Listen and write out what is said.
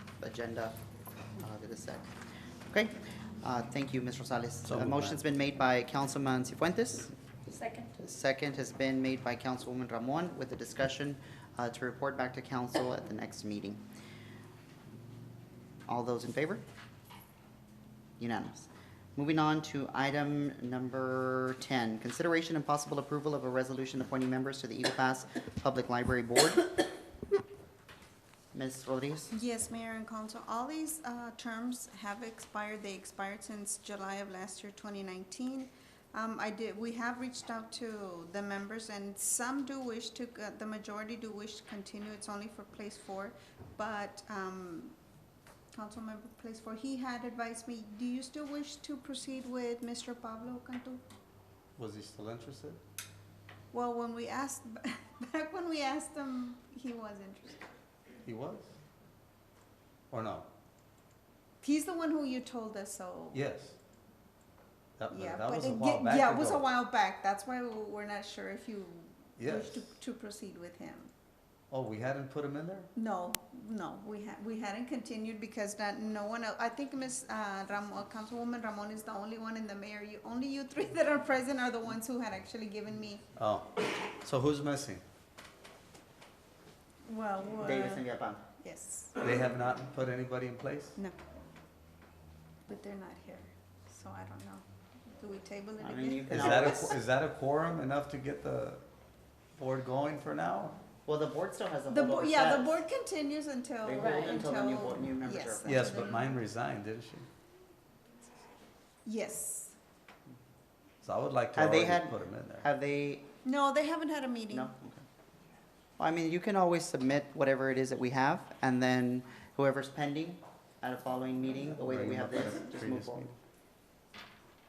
agenda, uh, with the SEC. Okay, uh, thank you, Ms. Rosales. So A moved, motion's been made by Councilman Cifuentes. Second. Second has been made by Councilwoman Ramon with the discussion uh, to report back to council at the next meeting. All those in favor? Unanimous. Moving on to item number 10, consideration and possible approval of a resolution appointing members to the Eagle Pass Public Library Board. Ms. Rodriguez? Yes, Mayor and Council, all these uh, terms have expired. They expired since July of last year, 2019. Um, I did, we have reached out to the members, and some do wish to, uh, the majority do wish to continue. It's only for place four, but um, Councilmember place four, he had advised me, do you still wish to proceed with Mr. Pablo Cantu? Was he still interested? Well, when we asked, back when we asked him, he was interested. He was? Or no? He's the one who you told us, so. Yes. That, Yeah, that but was a it- while back Yeah, it was a ago. while back, that's why we- we're not sure if you Yes. wish to, to proceed with him. Oh, we hadn't put him in there? No, no, we ha- we hadn't continued because not, no one, el- I think Ms. uh, Ramon, Councilwoman Ramon is the only one in the mayor, you, only you three that are present are the ones who had actually given me, Oh, so who's missing? well, Davis and uh, Villalpando. yes, They have not put anybody in place? no. But they're not here, so I don't know. Do we table it I mean, you again? can Is that a, always, qu- is that a quorum enough to get the board going for now? well, the board still has a The, bo- holdover yeah, the status. board continues until, They hold until the new until- board- new members are yes, appointed. Yes, until but the- mine resigned, didn't she? Yes. So I would like to Have they already had- put him in there. Have they No, they haven't had a meeting. No? Okay. Well, I mean, you can always submit whatever it is that we have, and then whoever's pending at a following meeting, the way that we have Bring him this, up at a just move previous forward. meeting.